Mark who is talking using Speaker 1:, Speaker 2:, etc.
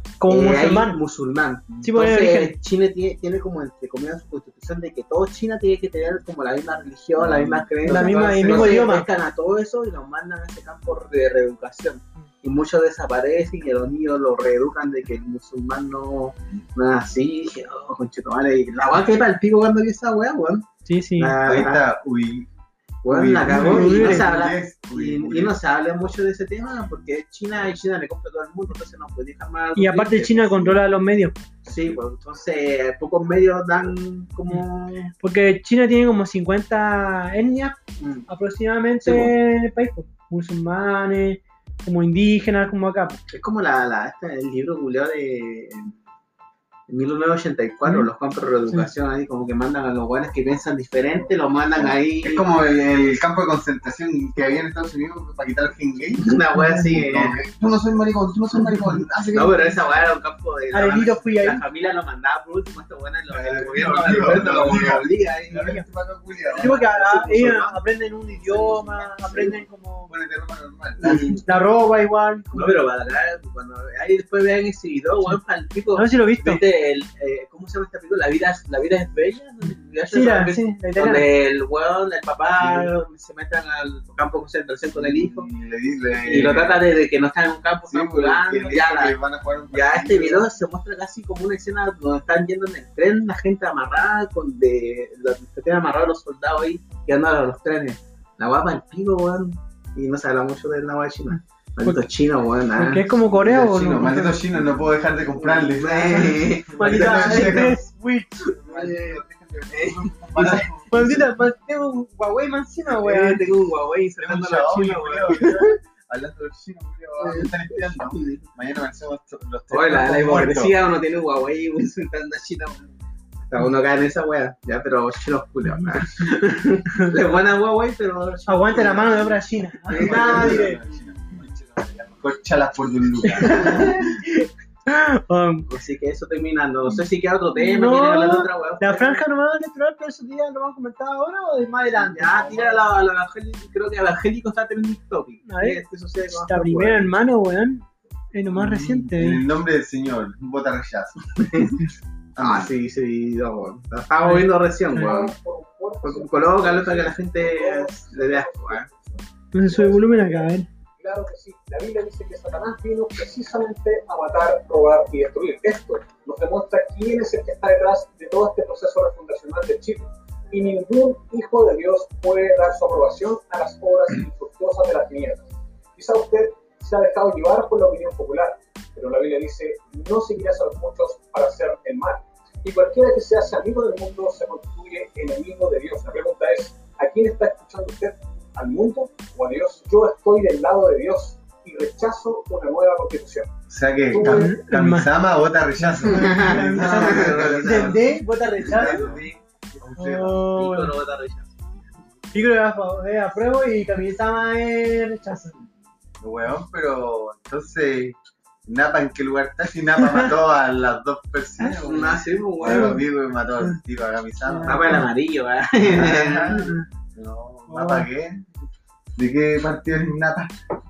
Speaker 1: Como
Speaker 2: eh, hay
Speaker 1: musulmán.
Speaker 2: musulmán.
Speaker 1: Sí, por el
Speaker 2: Entonces,
Speaker 1: origen.
Speaker 2: China tiene, tiene como entre comillas su constitución de que todo China tiene que tener como la misma religión, la misma creencia.
Speaker 1: La misma- el
Speaker 2: entonces,
Speaker 1: mismo idioma.
Speaker 2: pescan a todo eso y los mandan a ese campo de reeducación. Y muchos desaparecen y los niños los reeducan de que el musulmán no, no es así. Y dije, oh, conchetumare. La weá que para el pico cuando vi esa weá, weón.
Speaker 1: Sí, sí.
Speaker 2: La-
Speaker 3: Ahí
Speaker 2: la-
Speaker 3: está, uy.
Speaker 2: Weón, la cagó y no se habla.
Speaker 3: Yes,
Speaker 2: Y,
Speaker 3: uy,
Speaker 2: y
Speaker 3: uy.
Speaker 2: no se habla mucho de ese tema porque es China y China le compra a todo el mundo, entonces no puede jamás.
Speaker 1: Y aparte China controla los medios.
Speaker 2: Sí, pues entonces pocos medios dan como.
Speaker 1: Porque China tiene como 50 etnias
Speaker 2: Mm.
Speaker 1: aproximadamente
Speaker 2: Sí, po.
Speaker 1: en el país. po. Musulmanes, como indígenas, como acá. po.
Speaker 2: Es como la, la- este, el libro culiao de. 1984,
Speaker 1: Mm.
Speaker 2: los campos de reeducación ahí, como que mandan a los buenos que piensan diferente, los mandan ahí.
Speaker 3: Es como el, el campo de concentración que había en Estados Unidos para quitar al gen gay.
Speaker 2: una wea así. eh.
Speaker 3: Como que, Tú no soy maricón, tú no soy maricón. Hace
Speaker 2: No, pero esa wea era un campo de. La,
Speaker 1: Arenito fui ahí.
Speaker 2: la familia lo mandaba por último, estos buenos los el
Speaker 3: Eh,
Speaker 2: gobierno
Speaker 3: lo obliga,
Speaker 2: lo- lo
Speaker 3: lo obliga.
Speaker 2: obliga ahí.
Speaker 1: Sí, porque a- a-
Speaker 2: Sí,
Speaker 1: ellos
Speaker 2: musulmán.
Speaker 1: aprenden un idioma,
Speaker 3: Sí.
Speaker 1: aprenden como
Speaker 3: Ponete ropa normal.
Speaker 1: la ropa igual.
Speaker 2: No, pero para la- cuando ahí después vean ese video, weón, para el pico.
Speaker 1: No sé si lo he visto.
Speaker 2: ¿Viste el, eh, ¿Cómo se llama esta película? La vida, la vida es bella. ¿no?
Speaker 1: Sí, la, sí, la italiana.
Speaker 2: Donde el weón, el papá se metan al campo de concentración con el hijo
Speaker 3: Y le dice.
Speaker 2: y lo trata desde que no está en un campo,
Speaker 3: Sí,
Speaker 2: están
Speaker 1: pues,
Speaker 3: porque
Speaker 2: jugando.
Speaker 3: le dice
Speaker 2: Ya, la-
Speaker 3: que van a jugar un
Speaker 2: ya este
Speaker 3: partido.
Speaker 2: video se muestra casi como una escena donde están yendo en el tren, la gente amarrada, con de, los que tienen amarrados los soldados ahí que andan a los trenes. La guapa el pico, weón. Y no se habla mucho de la guapa china. Malditos chinos, weón. ah.
Speaker 1: Porque es como Corea o
Speaker 3: Malditos chinos,
Speaker 1: no.
Speaker 3: Malditos chinos, no puedo dejar de comprarles.
Speaker 2: Eh,
Speaker 1: Maldita
Speaker 3: Maldita
Speaker 1: Express, Wii.
Speaker 3: Malditos, déjenme ver.
Speaker 1: Maldita, mal- tengo un Huawei más encima,
Speaker 2: weón,
Speaker 1: weón.
Speaker 2: tengo un Huawei
Speaker 3: Tengo un
Speaker 2: cerrando la
Speaker 3: Xiaomi,
Speaker 2: china, weón.
Speaker 3: culiao, Hablando del chino, culiao, me están espiando. Mañana vencemos los tres.
Speaker 2: Oye, la, la
Speaker 3: muertos.
Speaker 2: hipocresía uno tiene Huawei y insultando a China. weón. Hasta uno cae en esa wea, ya, pero chinos culiados. Les van a Huawei, pero.
Speaker 1: Aguante la mano de obra china.
Speaker 2: Sí.
Speaker 1: Nada, diré.
Speaker 3: Cochalas por un lugar.
Speaker 1: Um,
Speaker 2: Así que eso terminando. No sé si queda otro tema,
Speaker 1: No.
Speaker 2: quieren hablar de otra wea.
Speaker 1: La franja no me va a destruir, pero eso ya lo vamos a comentar ahora o de más adelante. Ah,
Speaker 2: Ya, tira a la, a la evangélica, creo que evangélico está trending topic.
Speaker 1: A ver.
Speaker 2: Eh, Eso sea con
Speaker 1: Esta
Speaker 2: esta
Speaker 1: primera,
Speaker 2: wea.
Speaker 1: hermano, weón. Es lo más reciente.
Speaker 3: En
Speaker 1: eh.
Speaker 3: el nombre del Señor, bota rechazo.
Speaker 2: Ah, sí, sí, no, weón. La estamos viendo recién, weón. Colócalo para que la gente le dé asco, weón.
Speaker 1: No se sube el volumen acá, a ver.
Speaker 4: Claro que sí. La Biblia dice que Satanás vino precisamente a matar, robar y destruir. Esto nos demuestra quién es el que está detrás de todo este proceso refundacional de Chile. Y ningún hijo de Dios puede dar su aprobación a las obras infructuosas de las tinieblas. Quizá usted se ha dejado llevar por la opinión popular, pero la Biblia dice, no seguirás a los muchos para hacer el mal. Y cualquiera que se hace amigo del mundo se constituye enemigo de Dios. La pregunta es, ¿a quién está escuchando usted? ¿Al mundo o a Dios? Yo estoy del lado de Dios y rechazo una nueva constitución.
Speaker 3: O sea que Cam- Kamisama bota rechazo.
Speaker 1: Ah, Desde
Speaker 3: Kamisama
Speaker 1: D, vota rechazo.
Speaker 2: Pico
Speaker 1: Oh,
Speaker 2: no vota rechazo.
Speaker 1: Pico le va a favor, eh, apruebo y Kamisama es rechazo.
Speaker 3: Weón, pero entonces Napa, ¿en qué lugar está? Si Napa mató a las dos personas.
Speaker 1: Ah,
Speaker 2: No, sí, pues,
Speaker 3: Bueno,
Speaker 2: weón.
Speaker 3: digo, y mató al tiro a Gamisama.
Speaker 2: Napa el amarillo, ¿verdad?
Speaker 1: Ah,
Speaker 3: No, ¿Napa qué? ¿De qué partido es Napa?